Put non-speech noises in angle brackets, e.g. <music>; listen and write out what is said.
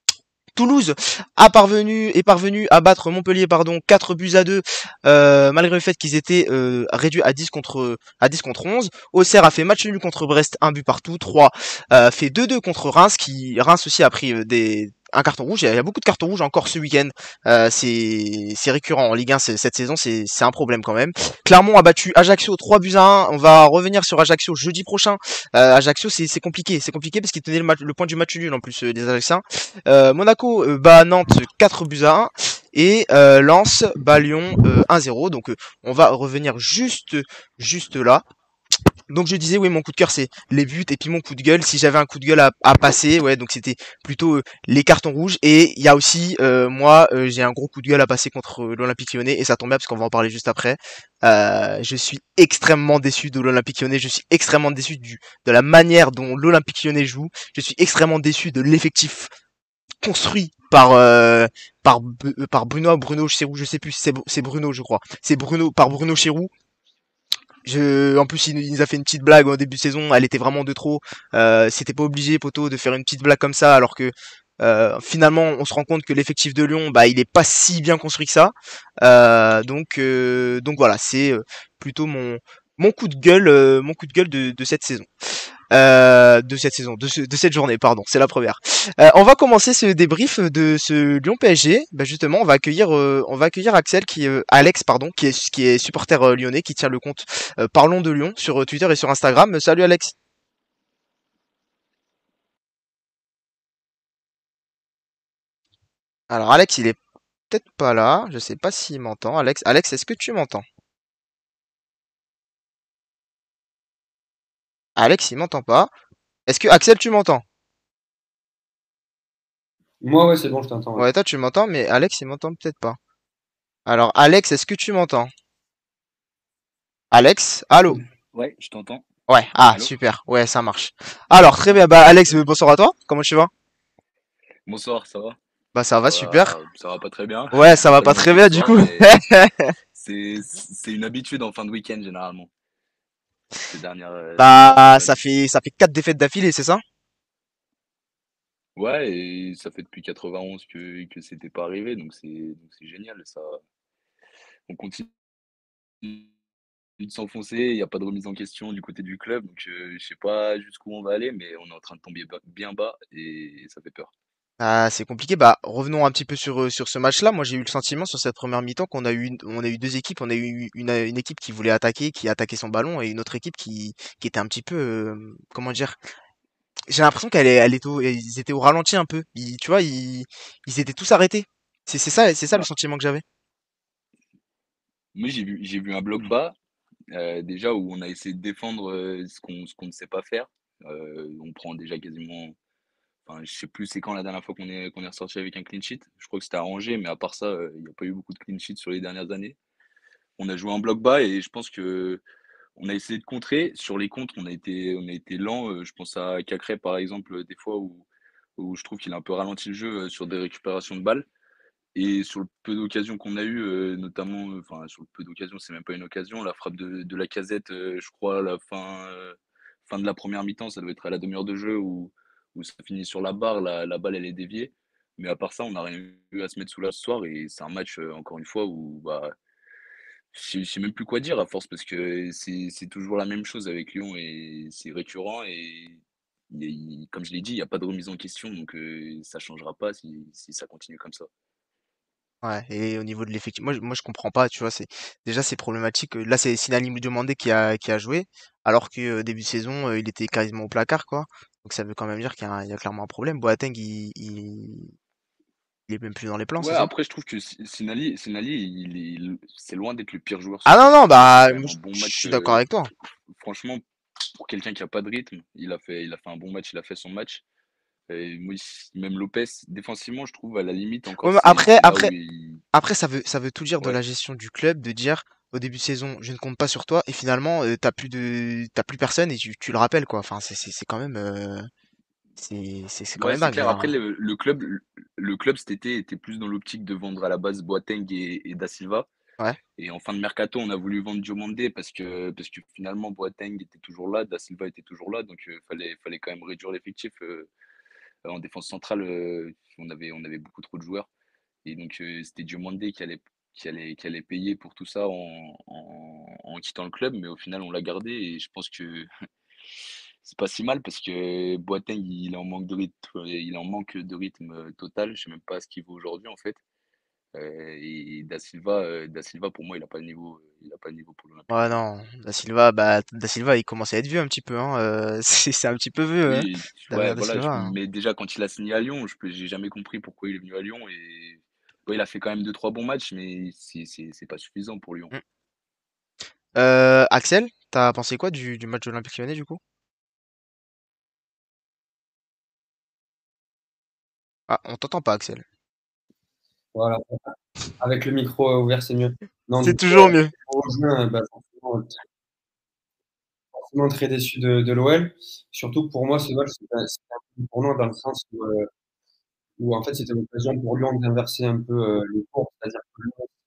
Toulouse a parvenu est parvenu à battre Montpellier pardon 4 buts à 2 euh, malgré le fait qu'ils étaient euh, réduits à 10 contre à 10 contre 11. Auxerre a fait match nul contre Brest, un but partout, 3 euh, fait 2-2 contre Reims qui Reims aussi a pris des un carton rouge. Il y a beaucoup de cartons rouges encore ce week-end. Euh, c'est récurrent en Ligue 1 cette saison, c'est un problème quand même. Clermont a battu Ajaccio 3 buts à 1. On va revenir sur Ajaccio jeudi prochain. Euh, Ajaccio, c'est compliqué. C'est compliqué parce qu'il tenait le, point du match nul en plus euh, des Ajacciens. Euh, Monaco euh, bat Nantes 4 buts à 1. Et Lens bat Lyon 1-0. Donc on va revenir juste, juste là. Donc je disais oui mon coup de cœur c'est les buts et puis mon coup de gueule. Si j'avais un coup de gueule à, passer ouais donc c'était plutôt euh, les cartons rouges. Et il y a aussi euh, moi euh, j'ai un gros coup de gueule à passer contre l'Olympique Lyonnais et ça tombe bien parce qu'on va en parler juste après. je suis extrêmement déçu de l'Olympique Lyonnais, je suis extrêmement déçu du, de la manière dont l'Olympique Lyonnais joue, je suis extrêmement déçu de l'effectif construit par par par Bruno Bruno Chérou, je sais plus c'est Bruno je crois. C'est Bruno par Bruno Chérou je, en plus, il, nous a fait une petite blague au début de saison. Elle était vraiment de trop. Euh, C'était pas obligé, Poto, de faire une petite blague comme ça, alors que euh, finalement, on se rend compte que l'effectif de Lyon, bah, il est pas si bien construit que ça. Euh, donc, donc voilà, c'est plutôt mon mon coup de gueule, mon coup de gueule de cette saison. Euh, de cette saison, de, de, cette journée, pardon, c'est la première. Euh, on va commencer ce débrief de ce Lyon PSG. Bah justement, on va accueillir, euh, on va accueillir Axel, qui, Alex, pardon, qui est qui est supporter lyonnais, qui tient le compte Parlons de Lyon sur Twitter et sur Instagram. Salut Alex. Alors Alex, il est peut-être pas là. Je sais pas s'il m'entend. Alex, Alex, est-ce que tu m'entends? Alex, il m'entend pas. Est-ce que Axel, tu m'entends? Moi, ouais, c'est bon, je t'entends. Ouais. toi, tu m'entends, mais Alex, il m'entend peut-être pas. Alors, Alex, est-ce que tu m'entends? Alex, allô? Ouais, je t'entends. Ouais, ah, super. Ouais, ça marche. Alors, très bien. Bah, Alex, bonsoir à toi. Comment tu vas? Bonsoir, ça va? Bah, ça va, super. Ça va pas très bien. Ouais, ça va pas très bien, du coup. <laughs> c'est une habitude en fin de week-end, généralement. Euh, bah, ça fait ça fait quatre défaites d'affilée, c'est ça? Ouais, et ça fait depuis 91 que que c'était pas arrivé, donc c'est c'est génial. Ça, on continue de s'enfoncer. Il n'y a pas de remise en question du côté du club, donc je, je sais pas jusqu'où on va aller, mais on est en train de tomber bien bas et ça fait peur. Ah, c'est compliqué. Bah, revenons un petit peu sur, euh, sur ce match-là. Moi, j'ai eu le sentiment sur cette première mi-temps qu'on a eu, on a eu deux équipes. On a eu une, une équipe qui voulait attaquer, qui attaquait son ballon, et une autre équipe qui, qui était un petit peu, euh, comment dire, j'ai l'impression qu'elle est, elle est au, ils étaient au ralenti un peu. Ils, tu vois, ils, ils étaient tous arrêtés. C'est, c'est ça, c'est ça le sentiment que j'avais. Moi, j'ai vu, j'ai vu un bloc bas, euh, déjà où on a essayé de défendre ce qu'on, ce qu'on ne sait pas faire. on prend déjà quasiment Enfin, je sais plus c'est quand la dernière fois qu'on est, qu'on est ressorti avec un clean sheet. Je crois que c'était Angers, mais à part ça, euh, il n'y a pas eu beaucoup de clean sheets sur les dernières années. On a joué en bloc bas et je pense que on a essayé de contrer. Sur les contres, on a été, on a été lent. Euh, je pense à Cacré, par exemple, des fois où, où je trouve qu'il a un peu ralenti le jeu euh, sur des récupérations de balles. Et sur le peu d'occasions qu'on a eu, notamment, enfin, sur le peu d'occasions, c'est même pas une occasion, la frappe de, de la casette, je crois, à la fin, fin de la première mi-temps, ça doit être à la demi-heure de jeu où, où ça finit sur la barre, la, balle elle est déviée. Mais à part ça, on n'a rien eu à se mettre sous la ce soir et c'est un match, euh, encore une fois, où bah, je sais même plus quoi dire à force parce que c'est toujours la même chose avec Lyon et c'est récurrent et, comme je l'ai dit, il n'y a pas de remise en question donc euh, ça ne changera pas si, ça continue comme ça. Ouais, et au niveau de l'effectif, moi, je- comprends pas, tu vois, c'est déjà c'est problématique. Là, c'est Sinani Diomandé qui a qui a joué, alors que euh, début de saison, il était quasiment au placard, quoi. Donc ça veut quand même dire qu'il y a, un- il y a clairement un problème. Boateng, il, il, il est même plus dans les plans, c'est Ouais, ça? après, je trouve que Si- Sinali, Sinali, il est, c'est loin d'être le pire joueur Ah sur non, terre. non, Il a fait bah, quand même moi, un je bon je match. suis d'accord euh, avec toi. franchement, pour quelqu'un qui a pas de rythme, il a fait, il a fait un bon match, il a fait son match. Et moi, il- même Lopez, défensivement, je trouve à la limite Ouais, encore, mais c'est après, c'est là où après, il. après, ça veut, ça veut tout dire de Ouais. la gestion du club, de dire au début de saison, je ne compte pas sur toi, et finalement, euh, t'as plus de, t'as plus personne et tu, tu le rappelles, quoi. Enfin, c'est, quand même, euh, c'est, quand Ouais, même dingue. clair. hein. Après, le, le club, le, club cet été était plus dans l'optique de vendre à la base Boateng et, et Da Silva. Ouais. Et en fin de mercato, on a voulu vendre Diomandé parce que, parce que finalement Boateng était toujours là, Da Silva était toujours là, donc il fallait, fallait quand même réduire l'effectif. euh, en défense centrale, euh, on, avait, on avait beaucoup trop de joueurs. Et donc euh, c'était Diomandé qui allait, qui, allait, qui allait payer pour tout ça en, en, en quittant le club, mais au final on l'a gardé et je pense que <laughs> c'est pas si mal parce que Boateng il en manque de rythme, il en manque de rythme total. Je sais même pas ce qu'il vaut aujourd'hui en fait. Euh, et Da Silva, euh, Da Silva pour moi il a pas le niveau, il a pas le niveau pour l'Olympique Ouais, non, Da Silva, bah, Da Silva, il commence à être vieux un petit peu, hein. euh, <laughs> c'est, un petit peu vieux, hein, ouais, voilà. je- hein. mais déjà quand il a signé à Lyon, je j'ai jamais compris pourquoi il est venu à Lyon et il a fait quand même deux trois bons matchs, mais c'est c'est c'est pas suffisant pour Lyon. Mm. Euh, Axel, t'as pensé quoi du, du match de l'Olympique Lyonnais, du coup? Ah, on t'entend pas, Axel. Voilà. Avec le micro ouvert, c'est mieux. C'est toujours euh, mieux. bah, forcément, forcément très déçu de, de l'OL. Surtout que pour moi, ce match, c'était un peu pour nous dans le sens où, euh, où en fait, c'était l'occasion pour Lyon d'inverser un peu euh, les cours. C'est-à-dire que Lyon,